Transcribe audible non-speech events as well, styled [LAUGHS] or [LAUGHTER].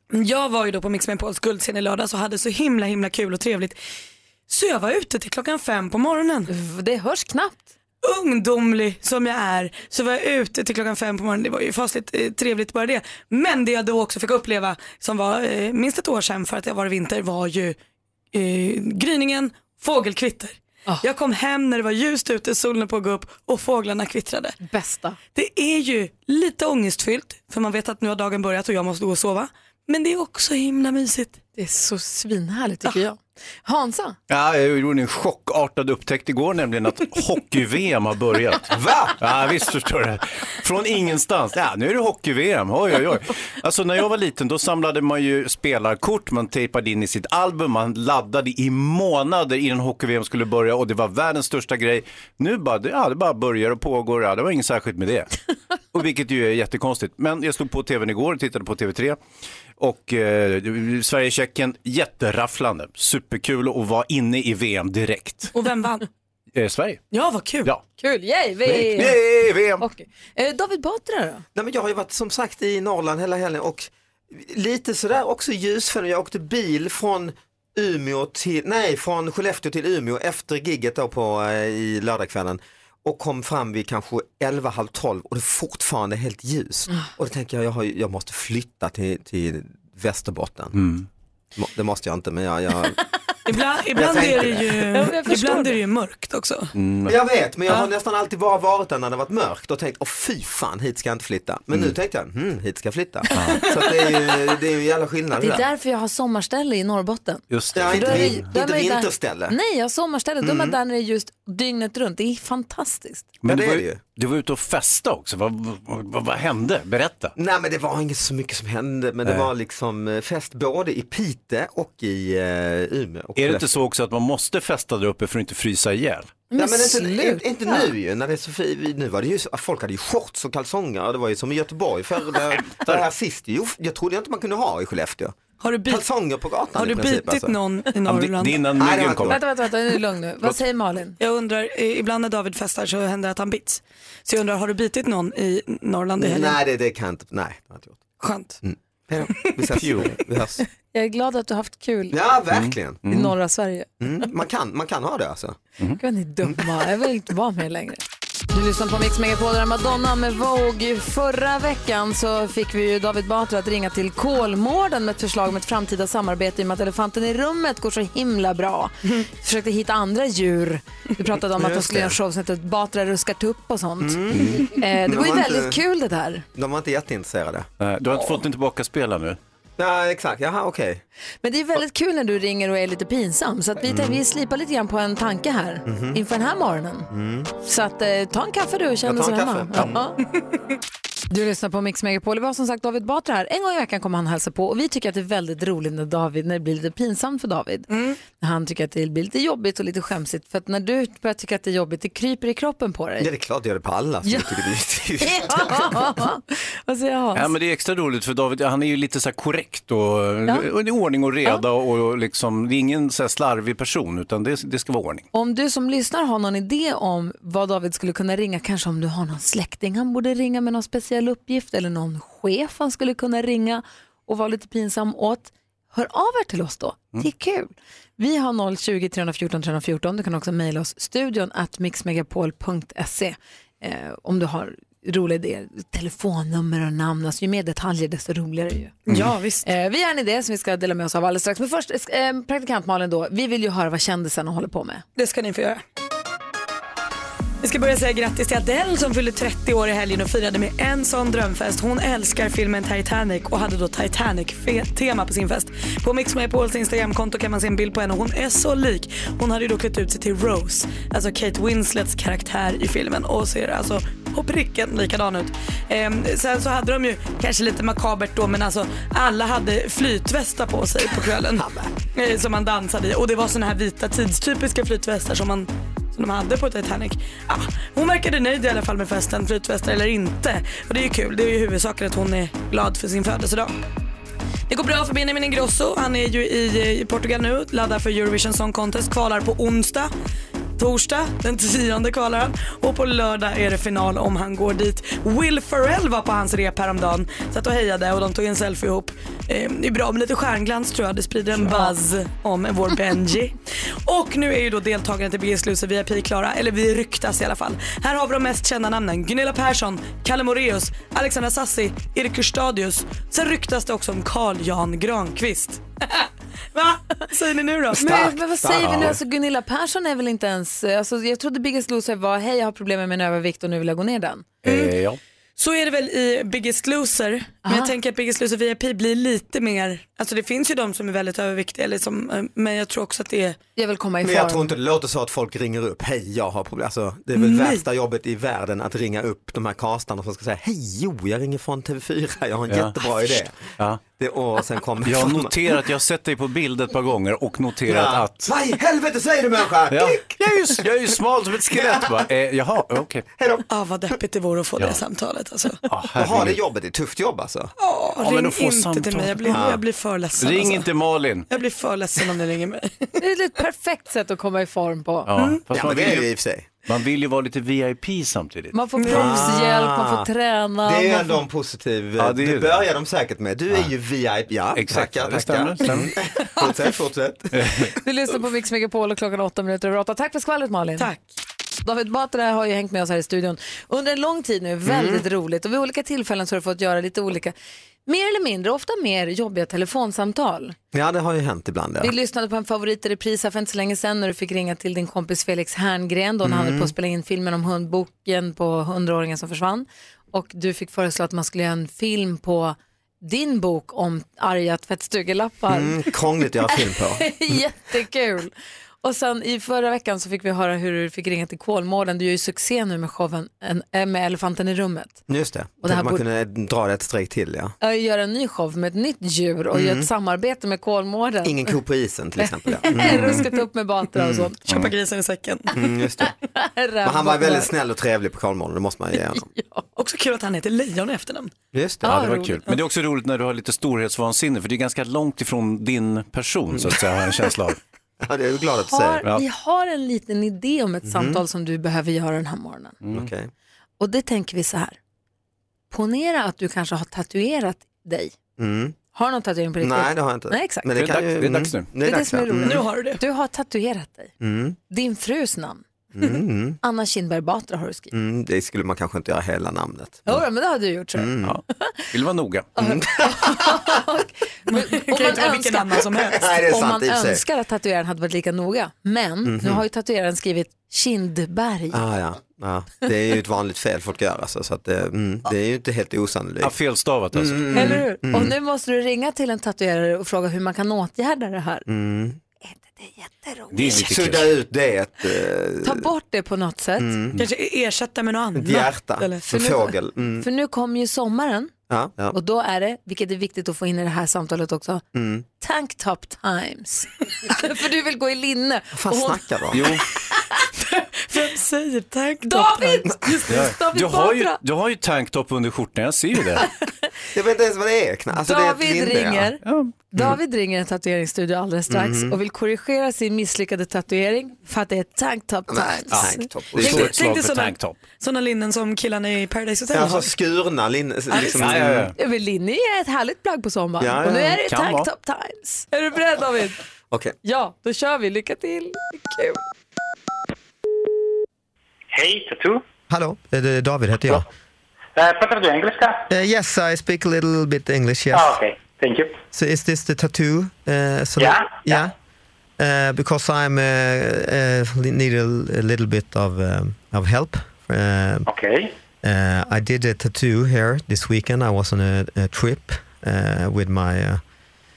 Jag var ju då på Mix Megapols guldscen i lördags och hade så himla himla kul och trevligt. Så jag var ute till klockan fem på morgonen. Det hörs knappt. Ungdomlig som jag är så var jag ute till klockan fem på morgonen. Det var ju fasligt eh, trevligt bara det. Men det jag då också fick uppleva som var eh, minst ett år sedan för att jag var i vinter var ju eh, gryningen, fågelkvitter. Ah. Jag kom hem när det var ljust ute, solen på att gå upp och fåglarna kvittrade. Bästa. Det är ju lite ångestfyllt för man vet att nu har dagen börjat och jag måste gå och sova. Men det är också himla mysigt. Ah. Det är så svinhärligt tycker jag. Hansa? Ja, jag gjorde en chockartad upptäckt igår, nämligen att hockey-VM har börjat. Va? Ja, visst förstår du. Från ingenstans. Ja, nu är det hockey-VM, oj oj oj. Alltså när jag var liten då samlade man ju spelarkort, man tejpade in i sitt album, man laddade i månader innan hockey-VM skulle börja och det var världens största grej. Nu bara, det- ja, det bara börjar och pågår, ja, det var inget särskilt med det. Och vilket ju är jättekonstigt. Men jag slog på tvn igår och tittade på TV3. Och eh, Sverige-Tjeckien, jätterafflande. Superkul att vara inne i VM direkt. Och vem [LAUGHS] vann? Eh, Sverige. Ja, vad kul. Ja. Kul, yay! Yay, Yay, VM! Eh, David Batra då? Nej, men jag har ju varit som sagt i Norrland hela helgen och lite sådär också ljusfällan. Jag åkte bil från Umeå till, nej från Skellefteå till Umeå efter gigget då på, eh, i lördagskvällen och kom fram vid kanske 11, halv 12 och det är fortfarande helt Ah. ljus. Och då tänker jag, jag, har, ju- jag måste flytta till, till Västerbotten. Må- Det måste jag inte men jag, jag Ibland, ibland, är, tänkte det ju, det. Ja, men jag förstår ibland är det det. ju mörkt också. Men Jag vet, men jag har Ja. nästan alltid bara varit där när det varit mörkt och tänkt, åh fy fan, hit ska jag inte flytta. Men Mm. nu tänkte jag, hm, hit ska jag flytta. Så att det är ju det är ju en jävla skillnad. Det är där. därför jag har sommarställe i Norrbotten. Just det. Ja, För inte, då är- vin- då är inte man ju där- vinterställe. Nej, jag har sommarställe. Då är man Mm. där när det är just dygnet runt. Det är fantastiskt. Men du, var, ju- du var ute och festa också, vad, vad, vad, vad hände? Berätta. Nej men det var inget så mycket som hände, men det Nej. var liksom eh, fest både i Pite och i eh, Umeå. Och Är det inte så också att man måste festa där uppe för att inte frysa ihjäl? Nej, men inte, inte, inte nu ju, när det är så fi- nu var det ju, så- folk hade ju shorts och kalsonger, och det var ju som i Göteborg [LAUGHS] förr, där, där här sist, jo, jag trodde inte man kunde ha i Skellefteå. Har du kalsonger på gatan Har i du princip, bitit alltså. någon i Norrland? Vänta, vänta, vänta. Nu är det lugn nu. Vad säger Malin? Jag undrar, eh, ibland när David festar så händer det att han bits. Så jag undrar, har du bitit någon i Norrland i helgen? Nej, det, det kan jag inte. Nej, det har jag inte gjort. Skönt. Mm. Hej då. Vi ses. [LAUGHS] Vi hörs. Jag är glad att du har haft kul Ja, verkligen. Mm. i norra Sverige. Mm. Man, kan, man kan ha det alltså. Gud, ni är dumma. Jag vill inte vara med längre. Du lyssnar på Mix Megapol där Madonna med Vogue. Förra veckan så fick vi ju David Batra att ringa till Kolmården med ett förslag om ett framtida samarbete i och med att elefanten i rummet går så himla bra. Försökte hitta andra djur. Vi pratade om att de Just skulle göra en det. show som heter Batra ruskar tupp och sånt. Mm. Eh, det Men var ju var inte- väldigt kul det där. De var inte jätteintresserade. Nej, Eh, du har inte fått den tillbaka spela nu? Nej, exakt. Jaha, okej. Men det är väldigt kul när du ringer och är lite pinsam. Så att vi, Mm. vi slipar lite grann på en tanke här Mhm. inför den här morgonen. Mm. Så att, eh, ta en kaffe du och känn Jag dig tar som en hemma. kaffe. Ja. Du lyssnar på Mix Megapol. Det var som sagt David Batra här. En gång i veckan kommer han hälsa på och vi tycker att det är väldigt roligt när, David, när det blir lite pinsamt för David. Mm. När han tycker att det blir lite jobbigt och lite skämsigt. För att när du börjar tycka att det är jobbigt, det kryper i kroppen på Ja, det dig. är klart jag gör det på alla som Ja. tycker det är lite- [LAUGHS] Ja. Vad säger Hans? Ja, men det är extra roligt för David, han är ju lite så här korrekt och, Ja. och det är ordning och reda och, och liksom, det är ingen så här slarvig person utan det, det ska vara [LAUGHS] ordning. Om du som lyssnar har någon idé om vad David skulle kunna ringa, kanske om du har någon släkting han borde ringa med någon speciell uppgift eller någon chef han skulle kunna ringa och vara lite pinsam åt, hör av er till oss då. Mm. Det är kul. Vi har 020 314 314. Du kan också mejla oss studion at mixmegapol.se eh, om du har roliga idéer. Telefonnummer och namn, alltså ju mer detaljer desto roligare ju. Mm. Ja, visst. Eh, vi har en idé som vi ska dela med oss av alldeles strax. Men först, eh, praktikant Malin då, vi vill ju höra vad kändisarna håller på med. Det ska ni få göra. Vi ska börja säga grattis till Adele som fyllde 30 år i helgen och firade med en sån drömfest. Hon älskar filmen Titanic och hade då Titanic-tema på sin fest. På Mix Megapols Instagramkonto kan man se en bild på henne och hon är så lik. Hon hade ju då klätt ut sig till Rose, alltså Kate Winslets karaktär i filmen och ser alltså på pricken likadan ut. Ehm, sen så hade de ju, kanske lite makabert då, men alltså alla hade flytvästar på sig på kvällen. Eh, som man dansade i och det var såna här vita tidstypiska flytvästar som man som de hade på Titanic. Ja, hon verkade nöjd i alla fall med festen, flytvästar eller inte. Och det är ju kul, det är ju huvudsaken att hon är glad för sin födelsedag. Det går bra för Benjamin Ingrosso. Han är ju i eh, Portugal nu, laddar för Eurovision Song Contest, kvalar på onsdag. Torsdag den 10 kvalar han och på lördag är det final om han går dit. Will Ferrell var på hans rep häromdagen, satt och hejade och de tog en selfie ihop. Eh, det är bra med lite stjärnglans tror jag, det sprider en buzz om vår [LAUGHS] Benji. och nu är ju då deltagarna till Biggest Loser VIP klara, eller vi ryktas i alla fall. Här har vi de mest kända namnen, Gunilla Persson, Kalle Moreus, Alexandra Sassi, Erik Hurstadius. Sen ryktas det också om Carl Jan Granqvist. [LAUGHS] Va? Säger ni nu då? Men, men vad säger vi nu? Alltså, Gunilla Persson är väl inte eh, ens... Alltså, jag trodde Biggest Loser var hej jag har problem med min övervikt och nu vill jag gå ner den. Eh, ja. Så är det väl i Biggest Loser, Ah. men jag tänker att Biggest Loser VIP blir lite mer, alltså det finns ju de som är väldigt överviktiga, eller som, eh, men jag tror också att det är... Jag vill komma Men jag tror inte det låter så att folk ringer upp, hej jag har problem. Alltså, det är väl Nej. värsta jobbet i världen att ringa upp de här castarna som ska säga, hej jo jag ringer från TV4, jag har en Ja. jättebra idé. Det, och sen kommer Jag har noterat, jag har sett dig på bild ett par gånger och noterat Ja. att... Vad i helvete säger du människa? Ja. Klick! Jag, är ju, jag är ju smal som ett skelett bara. Eh, jaha, okej. Ja ah, vad deppigt det vore att få Ja. det samtalet alltså. Ah, Jaha, det jobbet det är ett tufft jobb alltså. Åh, Ja, men ring då får inte samtal. till mig, jag blir, Ja. jag blir för ledsen. Ring alltså. inte Mm. Malin. Jag blir för ledsen om ni ringer mig. Det är ett perfekt sätt att komma i form på. Ja, Mm. fast man, vill ju, i och för sig. man vill ju vara lite VIP samtidigt. Man får proffshjälp, man får träna. Ah. Det är ju man ändå får... en positiv, Ja, det det, är ju det. börjar de säkert med. Du är ju VIP, ja Exakt, tackar, det tackar. stämmer, [LAUGHS] Eh, fortsätt, fortsätt. Du lyssnar på Mix Megapol och klockan är åtta minuter över åtta. Tack för skvallret Malin. Tack. David Batra har ju hängt med oss här i studion under en lång tid nu, väldigt Mm. roligt och vid olika tillfällen så har du fått göra lite olika, mer eller mindre, ofta mer jobbiga telefonsamtal. Ja, det har ju hänt ibland. Ja. Vi lyssnade på en favorit i repris här för inte så länge sedan när du fick ringa till din kompis Felix Herngren då när han Mm. höll på att spela in filmen om hundboken på hundraåringen som försvann. Och du fick föreslå att man skulle göra en film på din bok om arga tvättstugelappar. Mm, krångligt att göra film [LAUGHS] på. [LAUGHS] Mm, Jättekul. Och sen i förra veckan så fick vi höra hur du fick ringa till Kolmården. Du gör ju succé nu med showen en, eh, med Elefanten i rummet. Just det, Och det här man borde- kunde dra det ett streck till ja. Jag gör en ny show med ett nytt djur och gör Mm. ett samarbete med Kolmården. Ingen ko på isen till exempel. [LAUGHS] Ja. Mm. Ruskat upp med Batra och så. Mm. Köpa grisen i säcken. Mm, [LAUGHS] just det. Men han var väldigt snäll och trevlig på Kolmården, det måste man ge [LAUGHS] honom. Också kul att han heter Lejon i [LAUGHS] efternamn. Just Ja, det var roligt. kul. Men det är också roligt när du har lite storhetsvansinne, för det är ganska långt ifrån din person, så att säga, har jag en känsla av. [LAUGHS] Ja, det är jag glad att Mm. Har, vi har en liten idé om ett Mhm. samtal som du behöver göra den här morgonen. Mm. Och det tänker vi så här. Ponera att du kanske har tatuerat dig. Mm. Har du någon tatuering på ditt Nej, rygg? det har jag inte. Nej, exakt. Men det Det är kan dags- ju- det är dags nu. Det är det som är ja. roligt. Mm. Nu har du det. Du har tatuerat dig. Mm. Din frus namn. Mm. Mm. Anna Kinberg Batra har du skrivit. Mm. Det skulle man kanske inte göra hela namnet. Jodå, men det har du gjort. tror jag. [LAUGHS] Mm. Vill vara noga. Om kan ju inte vara vilken annan som helst. Nej, det är om sant, man i och för sig. önskar att tatueraren hade varit lika noga. Men Mhm. nu har ju tatueraren skrivit Kindberg. Ah, ja. Ja. Det är ju ett vanligt fel folk gör alltså, så att, det- mm. det är ju inte helt osannolikt. Ja, felstavat alltså. Mm. Eller hur? Mm. Och nu måste du ringa till en tatuerare och fråga hur man kan åtgärda det här. Mm. Det är lite Sudda kul. ut det. Ett, eh, Ta bort det på något sätt. Mm. Kanske e- ersätta med något annat. ett hjärta, Eller- en För nu- fågel. Mm. För nu kommer ju sommaren Ja, ja. och då är det, vilket är viktigt att få in i det här samtalet också, Mm. tank top [LAUGHS] times. [LAUGHS] för du vill gå i linne. Vad Och hon- snackar du om? Vem säger tank top David! Just Ja. det, [LAUGHS] David Du har, ju, Batra. du har ju tanktop under skjortan, jag ser ju det. [LAUGHS] Jag vet inte ens vad det är. knappt. Alltså, det är ett David, minne, ja. ringer. David ringer en tatueringsstudio alldeles strax Mhm. och vill korrigera sin misslyckade tatuering för att det är tank top times. Det är Tänk så dig- ett slag tänk dig för såna- tanktop. Sådana linnen som killarna i Paradise Hotel Alltså har. skurna, lin, är liksom. sant. Ja, ja, ja. Ja, men Linne är ett härligt plagg på sommaren Ja, ja, och nu är ja. det Kan tank vara. top times. Är du beredd David? Okej. Ja, då kör vi. Lycka till. Kul. Hej, Tattoo. Hallå, eh, det är David heter jag. Uh, pratar du engelska? Eh, yes, I speak a little bit English, yes. Ah, okay. Thank you. So is this the tattoo? Uh, so Yeah, that- yeah. Uh, because I'm uh, uh, li- need a, l- a little bit of um, of help. Um, okay. Uh, I did a tattoo here this weekend. I was on a, a trip uh, with my uh,